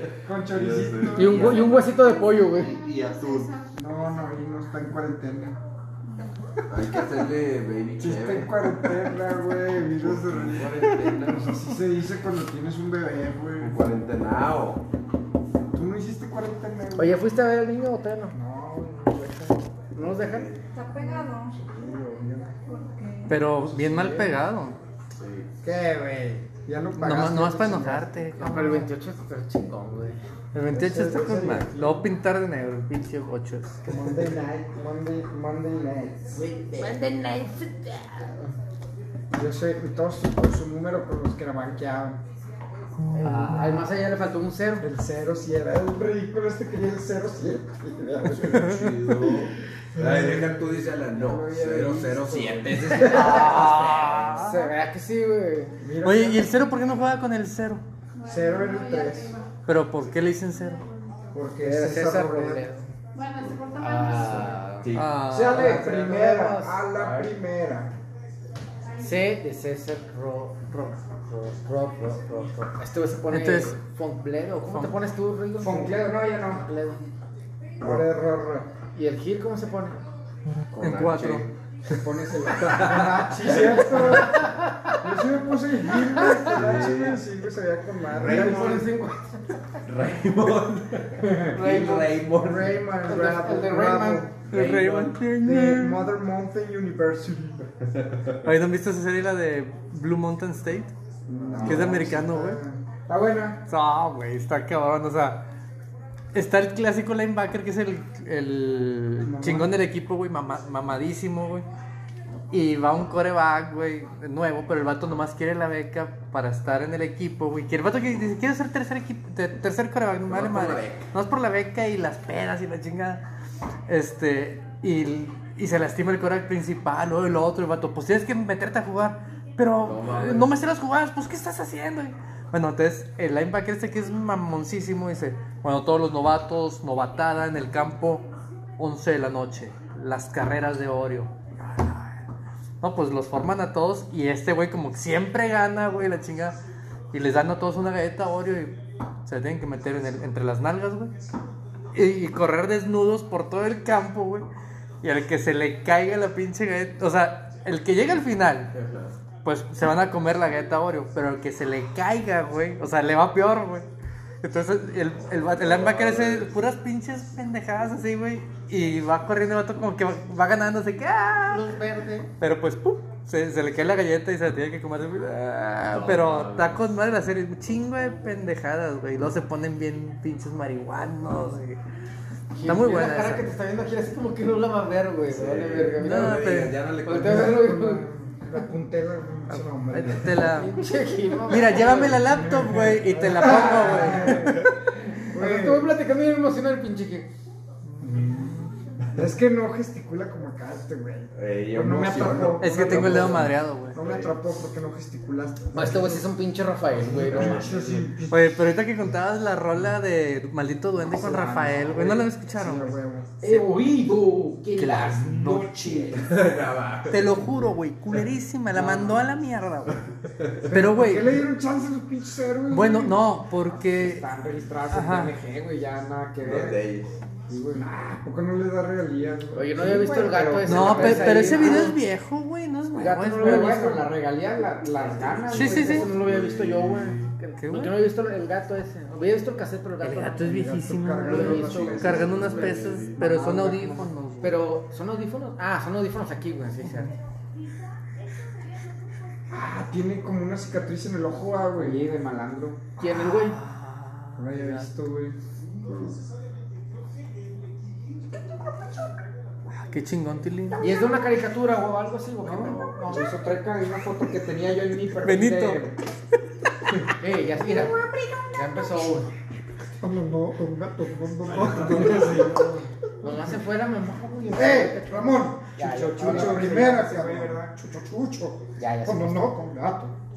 Con choricito. Y un, hue- y un huesito de pollo, güey. Y azul. No, no, ahí no está en cuarentena. Hay que hacerle baby Sí está en chévere. cuarentena, güey. Mira su risa. Cuarentena. Así se dice cuando tienes un bebé, güey. Cuarentenao. Tú no hiciste cuarentena, güey. Oye, ¿fuiste a ver al niño o todavía no? No, güey, no lo dejan. ¿No nos dejan? Está pegado. Sí, obvio. Pero bien mal pegado. ¿Qué, güey? Ya lo pagaste. Nomás, nomás para chingaste. enojarte. No, pero el 28 está chingón, güey. El 28 está Ese- con ese- mal. Lo voy a pintar de negro, el pinche 8. Monday night, Monday, Monday night. Yo sé, y todos su- con su número con los que la banqueaban. Además, Ah, allá le faltó un cero. El cero si era un ridículo este que era el cero siete. Chido. Ay, deja tú, dice la no. 007. Ese es Ah. Se vea que sí, güey. Mira, Oye, ¿y el 0 por qué no juega con el 0? cero era el tres. ¿Pero por qué le dicen 0? Porque es César Robledo. Bueno, se porta mal. Sí. Ah, Sea de primera a la primera. C de César Ro. Ro. Ro. Ro. Ro. Ro. Ro. Este güey se pone. Entonces- Foncledo. ¿Cómo Fon- te pones tú, Rigo? Foncledo, no, ya no. Foncledo. Por error. ¿Y el Gil cómo se pone? en 4. Te pones el. Ah, sí, cierto. Yo sí me puse el Gil, güey, con la chica, sí, güey, se veía con madre. Raymond. Raymond. Raymond. Rayman, El de- Rabo, el de Rabo, Rayman. El Rey Raymond. De Mother Mountain University. Oye, ¿no han visto esa serie la de Blue Mountain State? que es de americano, güey. Está buena. Ah, güey, está cabrón, o sea. Está el clásico linebacker que es el, el chingón del equipo, güey, mama- mamadísimo, güey. Y va un coreback, güey, nuevo, pero el vato nomás quiere la beca para estar en el equipo, güey. Que el vato que dice, quiero ser tercer, equipo, te- tercer coreback, no Nomás vale por la madre. beca. No es por la beca y las pedas y la chingada. Este, y, y se lastima el coreback principal, luego el otro, el vato, pues tienes que meterte a jugar. Pero No eh, mames. no, me sé las jugadas, pues ¿qué estás haciendo? güey? Bueno, entonces el linebacker este que es mamoncísimo dice, bueno, todos los novatos, novatada en el campo, 11 de la noche, las carreras de Oreo. No, pues los forman a todos y este güey como que siempre gana, güey, la chingada. Y les dan a todos una galleta Oreo y se tienen que meter en el- entre las nalgas, güey. Y, y correr desnudos por todo el campo, güey. Y al que se le caiga la pinche galleta, o sea, el que llega al final, pues se van a comer la galleta Oreo, pero el que se le caiga, güey, o sea, le va peor, güey. Entonces el, el, va- el linebacker hace puras pinches pendejadas así, güey, y va corriendo el vato como que va, va ganando, así que ¡ah! Luz verde. Pero pues, ¡pum! Se, se le cae la galleta y se la tiene que comer. Ah, No, pero mames. está con madre la serie. Un chingo de pendejadas, güey. Luego se ponen bien pinches marihuanos. güey. Está muy Mira buena La cara esa. que te está viendo aquí, así como que no la va a ver, güey. Vale, verga. No, Mira, me pero- digas, ya no Pues le Voltea a contesto. verlo, güey. Con La la puntera, güey, se Ahí nombre. te la- Pinche Gil, mamá. Mira, llévame la laptop, güey, y te la pongo, güey. Ahorita Estuve platicando y me emocionó el pinche Gil. Mm. Es que no gesticula como acá este, güey. Ey, Pero no me emoción. atrapó. Es que tengo el dedo madreado, güey. No me atrapó porque no gesticulaste. No, Este güey sí es un pinche Rafael, güey. No mames. Sí, sí, sí. Oye, pero ahorita que contabas la rola de Maldito Duende con Sí, Rafael, güey, no la escucharon, Sí, güey. güey. He oído que Que las las noches. Te lo juro, güey, culerísima, la mandó a la mierda, güey. Pero, güey, ¿Qué le dieron chance a los pinches héroes? bueno, güey? no, porque Están registradas Ajá. en PNG, güey, ya nada que Los ver. de ellos. Sí, güey. ¿A poco no les da regalías? güey? Oye, no había visto el gato ese. No, que pe- pero, aparece ahí. ese video es viejo, güey, Ah, no es nuevo. Gato es no lo Pero nuevo. bueno, la regalía, la- las ganas. Sí, güey, sí, sí. eso Ese no lo había visto yo, güey. ¿Qué, No, güey? Yo no había visto el gato ese. Había visto el cassette, pero el gato. El gato no. es viejísimo, Cargando güey. unas pesas. Cargando unas pesas, pero son audífonos. güey. Pero, ¿son audífonos? Ah, son audífonos aquí, güey, sí, cierto. Ah, tiene como una cicatriz en el ojo, ah, Güey, güey. de malandro. ¿Quién el güey? No la había visto, güey. Ah, Qué chingón, Tilly. ¿Y es de una caricatura o algo así, güey? No, no, eso trae cara de una foto que tenía yo en mi perfil. Benito. de- Eh, ya mira. Ya empezó, güey. No, no, no, no, no, no, no. Nomás se fue la mamá, güey. ¡Eh, Ramón! Ya, Chucho, ya, chucho, ya, primera, cabrón. Chucho, chucho. Ya, ya, No, no, sí. no, con gato.